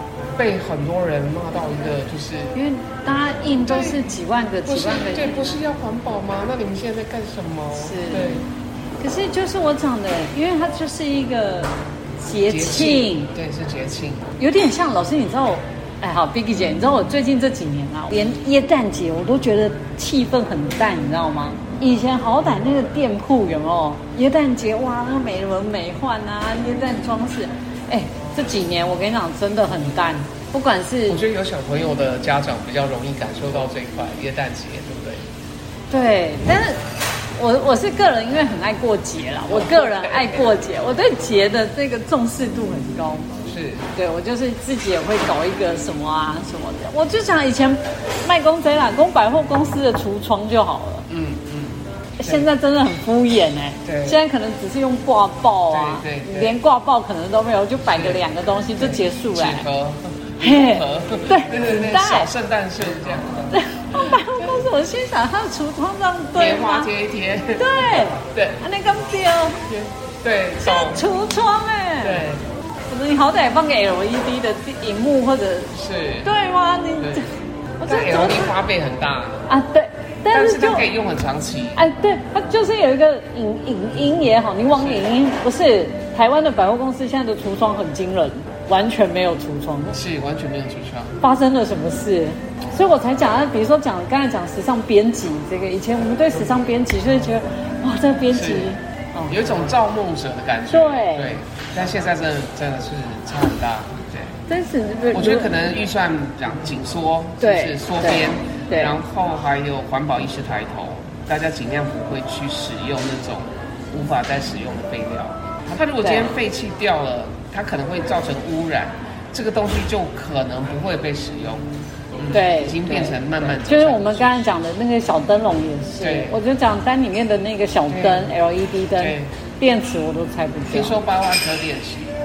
被很多人骂到一个就是。因为大家印都是几万个、不几是万个对，不是要环保吗？那你们现在在干什么？是对，可是就是我讲的，因为它就是一个节庆，对，是节庆。有点像老师，你知道我，哎，好，Biggie 姐，你知道我最近这几年啊，连耶诞节我都觉得气氛很淡，你知道吗？以前好歹那个店铺有没有耶诞节哇，那美轮美奂啊，耶诞装饰，哎，这几年我跟你讲真的很淡，不管是我觉得有小朋友的家长比较容易感受到这一块耶诞节，对不对？对，但是我我是个人，因为很爱过节啦，我个人爱过节，我对节的这个重视度很高。是，对我就是自己也会搞一个什么啊什么的，我就想以前卖公仔啦，供百货公司的橱窗就好了。嗯嗯。现在真的很敷衍哎、对现在可能只是用挂报啊，对对对连挂报可能都没有，就摆个是两个东西就结束几了、何，嘿盒，对对对对，对小圣诞树这样，对，百货公司我心想他的橱窗这样对棉花吗？贴一贴，对，对啊那个标对，懂，橱窗哎、对，我说你好歹放个 LED 的荧幕或者是，对吗？你对我真但的怎么 LED 花费很大，啊对，但但是是它就可以用很长期，哎，对，它就是有一个影影音也好，你往影音不是台湾的百货公司现在的橱窗很惊人，完全没有橱窗，是完全没有橱窗，发生了什么事？所以我才讲啊，比如说讲刚才讲时尚编辑这个，以前我们对时尚编辑就会觉得哇，这个编辑是哦，有一种造梦者的感觉，对对，但现在真的真的是差很大，对。但是 我觉得可能预算讲紧缩，对就是缩编，对对然后还有环保意识抬头，大家尽量不会去使用那种无法再使用的废料。它如果今天对废弃掉了，它可能会造成污染，这个东西就可能不会被使用。嗯对已经变成慢慢就是我们刚才讲的那个小灯笼也是对，我就讲单里面的那个小灯 LED 灯对电池我都拆不听掉。说八万颗电池